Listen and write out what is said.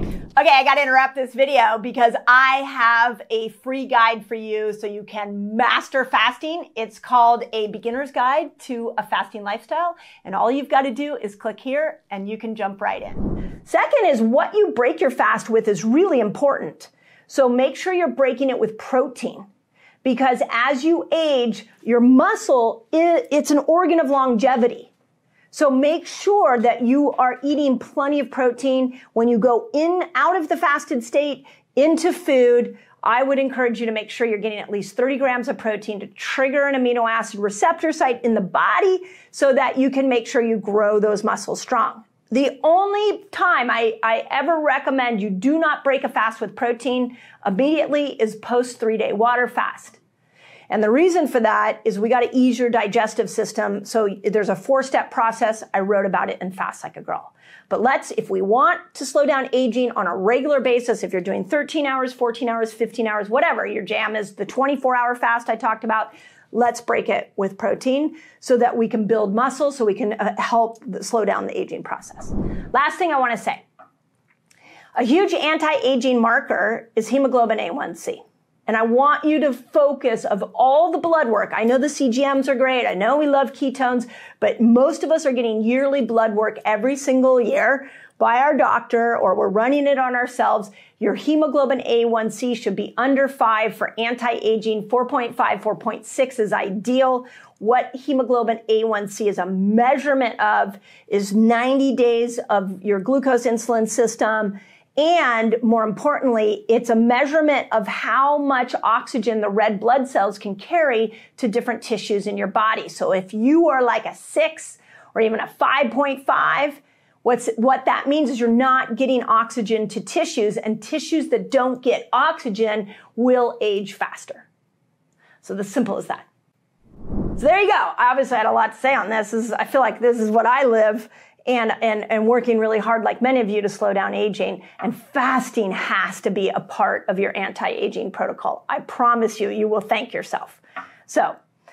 Okay, I got to interrupt this video because I have a free guide for you so you can master fasting. It's called a beginner's guide to a fasting lifestyle. And all you've got to do is click here and you can jump right in. Second is what you break your fast with is really important. So make sure you're breaking it with protein because as you age, your muscle, it's an organ of longevity. So make sure that you are eating plenty of protein when you go in, out of the fasted state into food. I would encourage you to make sure you're getting at least 30 grams of protein to trigger an amino acid receptor site in the body so that you can make sure you grow those muscles strong. The only time I, I ever recommend you do not break a fast with protein immediately is post three day water fast. And the reason for that is we got to ease your digestive system. So there's a four step process. I wrote about it in Fast Like a Girl. But let's, if we want to slow down aging on a regular basis, if you're doing 13 hours, 14 hours, 15 hours, whatever, your jam is the 24 hour fast I talked about, let's break it with protein so that we can build muscle, so we can uh, help slow down the aging process. Last thing I want to say. A huge anti-aging marker is hemoglobin A1C. And I want you to focus of all the blood work. I know the CGMs are great. I know we love ketones, but most of us are getting yearly blood work every single year by our doctor or we're running it on ourselves. Your hemoglobin A1C should be under five for anti-aging. 4.5, 4.6 is ideal. What hemoglobin A1C is a measurement of is 90 days of your glucose insulin system and more importantly, it's a measurement of how much oxygen the red blood cells can carry to different tissues in your body. So if you are like a six or even a 5.5, what's, what that means is you're not getting oxygen to tissues and tissues that don't get oxygen will age faster. So the simple as that. So there you go. I obviously had a lot to say on this. this is, I feel like this is what I live and, and, and working really hard, like many of you, to slow down aging. And fasting has to be a part of your anti-aging protocol. I promise you, you will thank yourself. So,